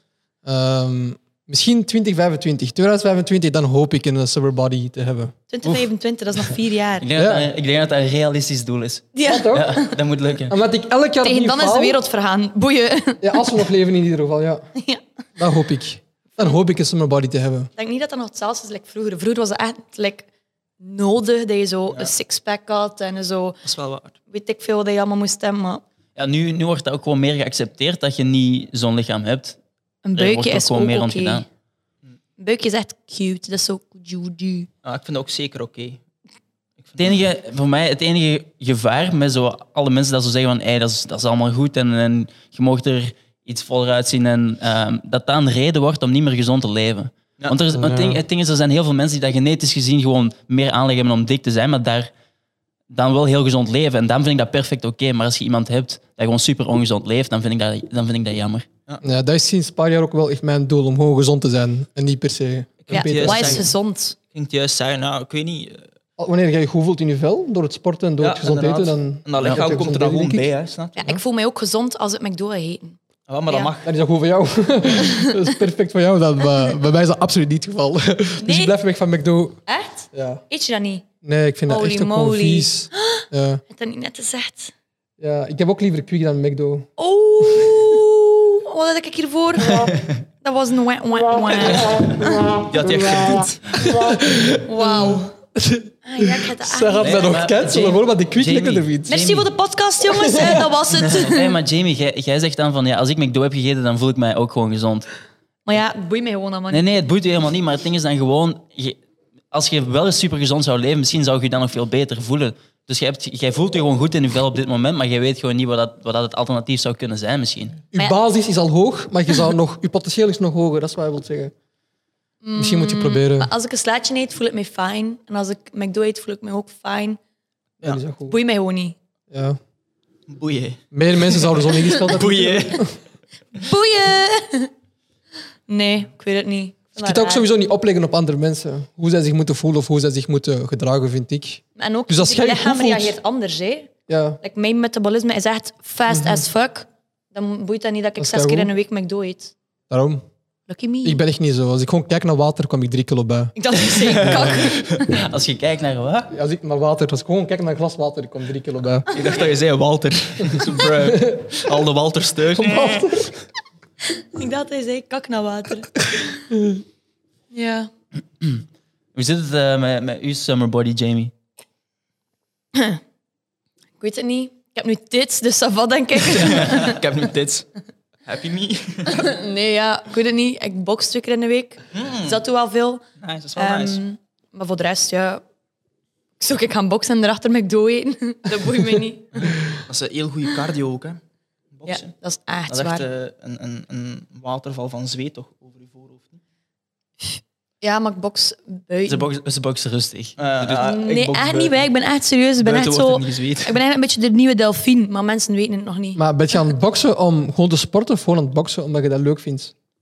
Ehm, misschien 2025. 2025, dan hoop ik een summer body te hebben. 2025, dat is nog vier jaar. Ik denk, Ja. dat, dat- ik denk dat dat een realistisch doel is. Ja. Toch? Ja, dat moet lukken. Omdat ik elk jaar Tegen opnieuw dan is de faal. wereld vergaan. Boeien. Ja, als we nog leven in ieder geval, ja. Ja. Dat hoop ik. Dan hoop ik een summer body te hebben. Ik denk niet dat dat nog hetzelfde is als like vroeger. Vroeger was het echt like, nodig dat je zo een sixpack had en zo Dat is wel waar. weet ik veel wat je allemaal moest hebben. Maar Ja, nu, nu wordt dat ook gewoon meer geaccepteerd dat je niet zo'n lichaam hebt. een Er wordt buikje ook is gewoon ook meer oké. aan gedaan. Een buikje is echt cute. Dat is ook juju. Ja, ik vind dat ook zeker oké. Het enige, voor mij, het enige gevaar met zo alle mensen dat zo zeggen van "Ey, dat, is, dat is allemaal goed en, en je mag er iets voller uitzien en ehm, dat dat een reden wordt om niet meer gezond te leven. Ja. Want er is, het, ding, Ja. het ding is, er zijn heel veel mensen die dat genetisch gezien gewoon meer aanleg hebben om dik te zijn, maar daar dan wel heel gezond leven. En dan vind ik dat perfect oké. Maar als je iemand hebt dat gewoon super ongezond leeft, dan vind ik dat, dan vind ik dat jammer. Ja, dat is sinds een paar jaar ook wel echt mijn doel, om gewoon gezond te zijn. En niet per se. Ja, Peter wat is zeggen. gezond? Ik ging het juist zeggen, nou, ik weet niet. eh, Al- Wanneer jij je goed voelt in je vel, door het sporten en door ja, het gezond inderdaad. eten, dan... En dat Ja. lichaam Ja. komt er dan gewoon Denk ik. bij, hè, snap je? Ja, ik voel mij ook gezond als het McDo gaat eten. Ja, maar dat Ja. mag. Dan is dat goed voor jou. dat is perfect voor jou dan, maar bij mij is dat absoluut niet het geval. Dus Nee? ik blijf weg van McDo. Echt? Ja. Eet je dat niet? Nee, ik vind Holy dat echt ook gewoon moly. vies. Ja. Heb je dat niet net gezegd? ja, ik heb ook liever Quick dan McDo. Oh, wat had ik hiervoor? Dat was een wah, wah, wah. Die had je echt verdiend. Wauw. Ah, ja, ik had dat echt Ze niet. gaat mij Nee, nog maar- cancelen, Jamie- hoor, want de Quick Jamie- lekkerder vindt. Merci voor de podcast, jongens. hè. Dat was het. Nee, maar Jamie, jij, jij zegt dan van ja, als ik McDo heb gegeten, dan voel ik mij ook gewoon gezond. Maar ja, het boeit mij gewoon allemaal niet. Nee, nee, het boeit je helemaal niet. Maar het ding is dan gewoon, je- als je wel eens supergezond zou leven, misschien zou je je dan nog veel beter voelen. Dus jij, hebt, jij voelt je gewoon goed in je vel op dit moment, maar jij weet gewoon niet wat, dat, wat dat het alternatief zou kunnen zijn misschien. Je basis is al hoog, maar je, zou nog, je potentieel is nog hoger. Dat is wat je wilt zeggen. Misschien moet je proberen. Als ik een slaatje eet, voel ik me fijn. En als ik McDo eet, voel ik me ook fijn. Ja, die is ook goed. Boeit mij gewoon niet. Ja. Boeien. Meer mensen zouden zo ingesteld hebben. Boeien. Boeien! Nee, ik weet het niet. Ik vind Je dat kunt ook raar. sowieso niet opleggen op andere mensen. Hoe zij zich moeten voelen of hoe zij zich moeten gedragen, vind ik. En ook, Dus als je jij je lichaam goed voelt- reageert anders. Hè. Ja, Like, mijn metabolisme is echt fast as fuck. Dan boeit dat niet dat ik Mhm. Dat is zes keer keigoed. in een week McDo eet. daarom. Lucky me. Ik ben echt niet zo. Als ik gewoon kijk naar water, kwam ik drie kilo bij. Ik dacht, ik zei kak. Als je kijkt naar wat? Als ik naar water, als ik gewoon kijk naar een glas water, ik kwam drie kilo bij. Ik dacht dat je zei Walter. Zo, bruh. Al de Walters thuis. Ik dacht, hij zei kak naar water. Ja. Hoe zit het eh, met, met uw summer body, Jamie? Ik weet het niet. heb nu dit, dus dat valt denk ik. Ik heb nu dit. Happy me. Nee, ja, ik weet het niet. Ik box twee keer in de week. Hmm. Dus dat doe wel veel. Nice, dat is wel nice. Ehm, maar voor de rest, ja... Ik zou ik gaan boksen en erachter McDo eten. dat boeit me niet. Dat is een heel goede cardio ook, hè. Ja, Boksen. dat is echt dat is waar. echt eh, een, een, een waterval van zweet toch over je voorhoofd. niet? Ja, maar ik box buiten. Ze boxen, ze boxen rustig. Eh, eh, ik nee, boks echt buiten. niet. wij. Ik ben echt serieus. Ik ben Buiten echt zo... wordt er niet Ik gezweet. ben eigenlijk een beetje de nieuwe Delphine, maar mensen weten het nog niet. Maar ben je aan het boksen om gewoon te sporten of gewoon aan het boksen omdat je dat leuk vindt?